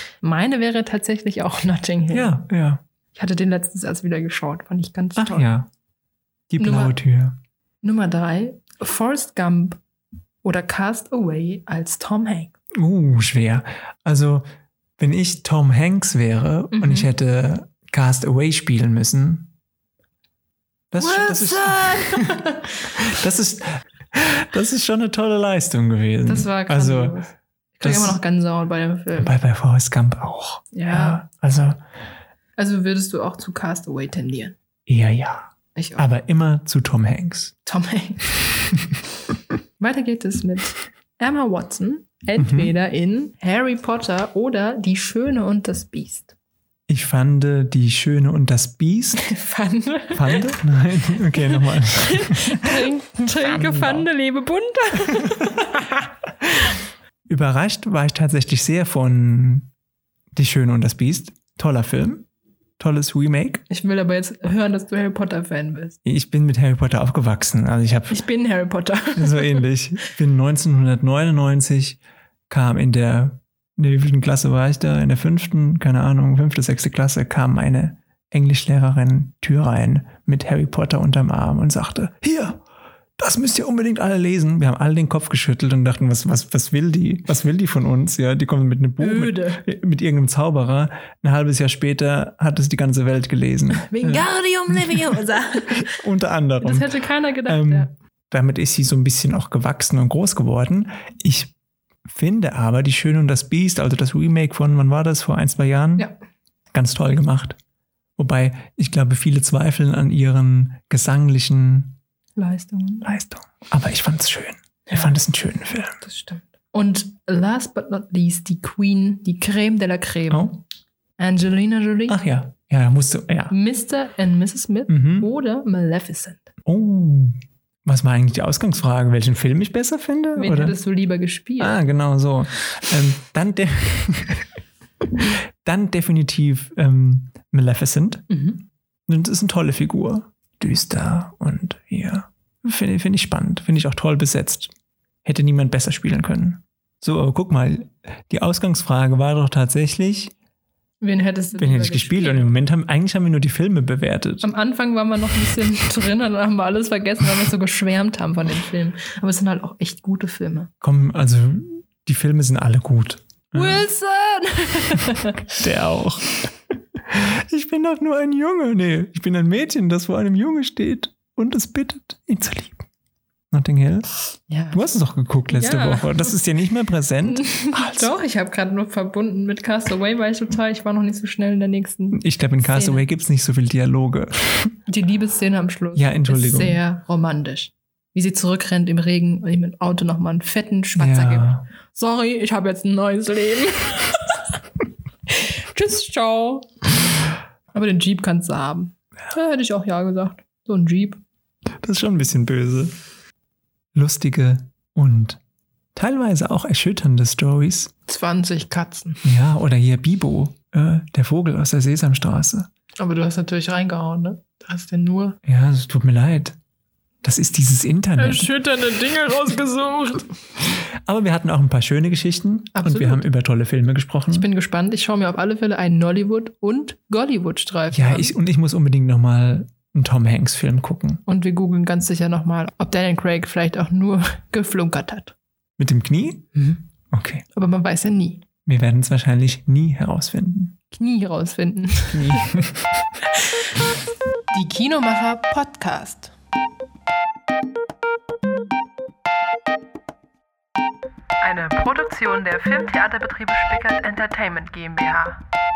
Meine wäre tatsächlich auch Notting Hill. ja, ja. Ich hatte den letztens erst wieder geschaut, fand ich ganz Ach toll. ja. Die Nummer- blaue Tür. Nummer drei, Forrest Gump oder Cast Away als Tom Hanks. Uh, schwer. Also, wenn ich Tom Hanks wäre Mhm. und ich hätte Cast Away spielen müssen. Das, das, ist, Wilson! das, ist, das ist schon eine tolle Leistung gewesen. das war krass. Also, ich kriege das- immer noch Gänsehaut bei dem Film. bei, bei Forrest Gump auch. Ja. Ja, also Also würdest du auch zu Cast Away tendieren? eher ja. Ich auch. Aber immer zu Tom Hanks. Tom Hanks. Weiter geht es mit Emma Watson, Mhm. entweder in Harry Potter oder Die Schöne und das Biest. Ich fand die Schöne und das Biest. Pfande. Fand? Nein. Okay, nochmal. Trink, trinke Pfande, lebe bunter. Überrascht war ich tatsächlich sehr von Die Schöne und das Biest. Toller Film. Tolles Remake. Ich will aber jetzt hören, dass du Harry Potter-Fan bist. Ich bin mit Harry Potter aufgewachsen. Also ich habe Ich bin Harry Potter. so ähnlich. Ich bin 1999, kam in der, in der wievielten Klasse war ich da? In der fünften, keine Ahnung, fünfte, sechste Klasse, kam eine Englischlehrerin Tür rein mit Harry Potter unterm Arm und sagte, hier, das müsst ihr unbedingt alle lesen. Wir haben alle den Kopf geschüttelt und dachten, was, was, was will die? Was will die von uns? Ja, die kommt mit äh, einem Buch, mit, Öde. mit irgendeinem Zauberer. Ein halbes Jahr später hat es die ganze Welt gelesen. Wingardium Leviosa. Unter anderem. Das hätte keiner gedacht. Ähm, ja. Damit ist sie so ein bisschen auch gewachsen und groß geworden. Ich finde aber die Schöne und das Biest, also das Remake von, wann war das, vor ein, zwei Jahren? Ja. Ganz toll gemacht. Wobei, ich glaube, viele zweifeln an ihren gesanglichen Leistungen. Leistungen. Aber ich fand es schön. Ich fand es einen schönen Film. Das stimmt. Und last but not least, die Queen, die Creme de la Creme. Oh. Ah. Angelina Jolie, Ach ja. Ja, da musst du, ja. Mr. and Mrs. Smith Mhm. oder Maleficent. Oh. Was war eigentlich die Ausgangsfrage? Welchen Film ich besser finde? Wen oder? hättest du lieber gespielt? Ah, genau so. Ähm, dann, de dann definitiv ähm, Maleficent. Mhm. Das ist eine tolle Figur. Düster und ja, finde find ich spannend. Finde ich auch toll besetzt. Hätte niemand besser spielen können. So, aber guck mal, die Ausgangsfrage war doch tatsächlich, Wen hättest du wenn lieber hätte ich gespielt und im Moment haben, eigentlich haben wir nur die Filme bewertet. Am Anfang waren wir noch ein bisschen drin und dann haben wir alles vergessen, weil wir so geschwärmt haben von den Filmen. Aber es sind halt auch echt gute Filme. Komm, also die Filme sind alle gut. Ja, Wilson! der auch. Ich bin doch nur ein Junge. Nee, ich bin ein Mädchen, das vor einem Junge steht und es bittet, ihn zu lieben. Notting Hill. ja. Du hast es doch geguckt letzte Ja. Woche. Das ist dir nicht mehr präsent. Also. Doch, ich habe gerade nur verbunden mit Castaway, weil ich total, ich war noch nicht so schnell in der nächsten. Ich glaube, in Szene. Castaway gibt es nicht so viele Dialoge. Die Liebesszene am Schluss Ja, ist Entschuldigung. sehr romantisch. Wie sie zurückrennt im Regen und ihm im Auto nochmal einen fetten Schmatzer gibt. ja. Sorry, ich habe jetzt ein neues Leben. Tschüss, ciao. Aber den Jeep kannst du haben. Da hätte ich auch ja gesagt. So ein Jeep. Das ist schon ein bisschen böse. Lustige und teilweise auch erschütternde Stories. 20 Katzen. Ja, oder hier Bibo, äh, der Vogel aus der Sesamstraße. Aber du hast natürlich reingehauen, ne? Du hast dir nur Ja, es tut mir leid. Das ist dieses Internet. erschütternde Dinge rausgesucht. Aber wir hatten auch ein paar schöne Geschichten und Absolut. wir haben über tolle Filme gesprochen. Ich bin gespannt. Ich schaue mir auf alle Fälle einen Nollywood- und Gollywood-Streifen ja, an. ich, und ich muss unbedingt nochmal einen Tom Hanks-Film gucken. und wir googeln ganz sicher nochmal, ob Daniel Craig vielleicht auch nur geflunkert hat. Mit dem Knie? Okay. Aber man weiß ja nie. Wir werden es wahrscheinlich nie herausfinden. Knie rausfinden. Knie. Die Kinomacher Podcast. Eine Produktion der Filmtheaterbetriebe Spickert Entertainment GmbH.